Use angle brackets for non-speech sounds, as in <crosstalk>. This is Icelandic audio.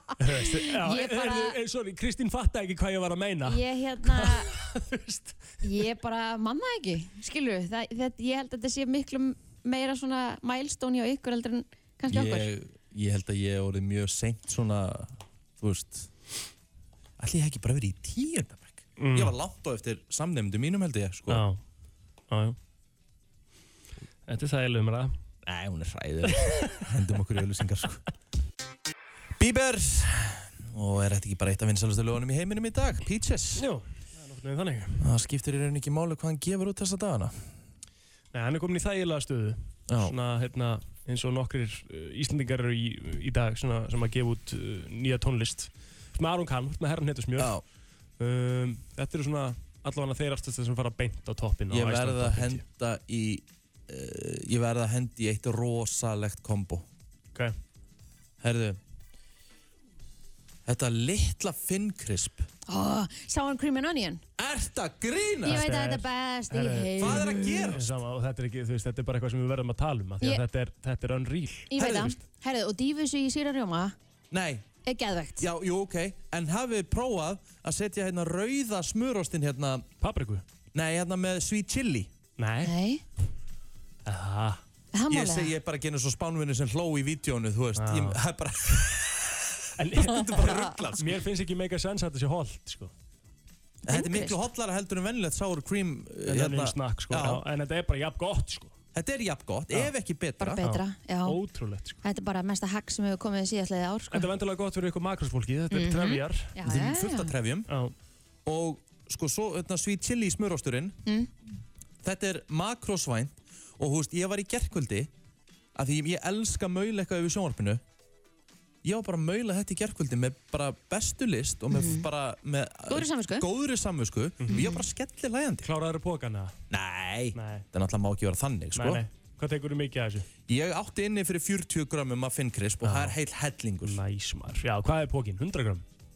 Ég bara- Sorry, Kristín fatta ekki hvað ég var að meina Ég hérna, <laughs> Þú veist. ég bara manna ekki, skilju það, það, Ég held að þetta sé miklu meira svona milestone hjá ykkur heldur en kannski okkur ég, ég held að ég hef orðið mjög seint svona, þú veist, allir ég ekki bara verið í tíundabæk. Mm. Ég var langt á eftir samnefndu mínum held ég, sko. Já, já, já Þetta er þægileg umræða Nei, hún er <laughs> hræðileg. Hendum okkur í öllusingar, sko. Bieber! Og er þetta ekki bara eitt af vinsalustu lögunum í heiminum í dag? Peaches. Jú, það er nokkuð með þannig Það skiptir í rauninni ekki máli hvað hann gefur út þessa dagana. Nei, hann er komin í þægilega stöðu Já. Svona, hérna, eins og nokkrir uh, Íslendingar eru í, í dag svona, sem að gefa út uh, nýja tónlist Þú ert með Aron Kahn, þú ert með Herran Hetusmjör Já, um, Þetta eru svona allavega þeir aftast sem fara beint á toppin ég verð að henda í, uh, ég verð að henda í eitt rosalegt kombo. okay. Herðu, þetta litla finnkrisp. oh, Sour Cream and Onion Ert að grínast? Ég veit að þetta er best í Herre, heim Hvað er að gera? Mm, Sama, og þetta er ekki, þú veist, þetta er bara eitthvað sem við verðum að tala um af því að Ég- þetta, er, þetta er unreal Ég veit Herðu, það, herðu, og dífusu í síra rjóma Nei, er geðvegt já, jú, ok. En hafið þið prófað að setja hérna rauða smurostin hérna, Papriku? nei, hérna með sweet chili. Nei Nei, Aha. er það Ég málega segi, ég er bara að gera svo spánvinni sem hló í vídjónu, þú veist. Ég, það er bara, En, þetta er bara rugglað, sko. mér finnst ekki mega sens að þetta sé holdt sko. Þetta er miklu hotlara heldur en venjulegt sour cream. uh, Þetta er einn snakk sko. Já, já, En þetta er bara jafn gott sko. þetta er jafn gott, ef ekki betra. Bara betra, já Ótrúlegt sko. Þetta er bara mesta hack sem hefur komið síðastlega ár sko. Mhm. Þetta er vendilega gott fyrir ykkur makrosfólki Þetta er mm -hmm. trefjar Já, Þetta já, er fullt af já. trefjum. já. og sko svo öðna, sweet chili í smurosturinn Mm. þetta er makrosvæn og hú veist, ég var í gerkvöldi að því ég elska maul eitthvað yfir sjónvarpinu ég var bara að maula þetta í gerkvöldi með bara bestu list og með bara með Mhm. Góðri samvisku. góðri samvisku Mhm. og ég var bara skellir lægandi Kláraður pókana nei, Nei. það náttúrulega má ekki vera þannig sko. nei, nei. Hvað tekur þú mikið af þessu? ég átti inni fyrir 40 grömmum af finnkrisp og það er heil hellingur Næs maður Já, hvað er pókin? 100 gram?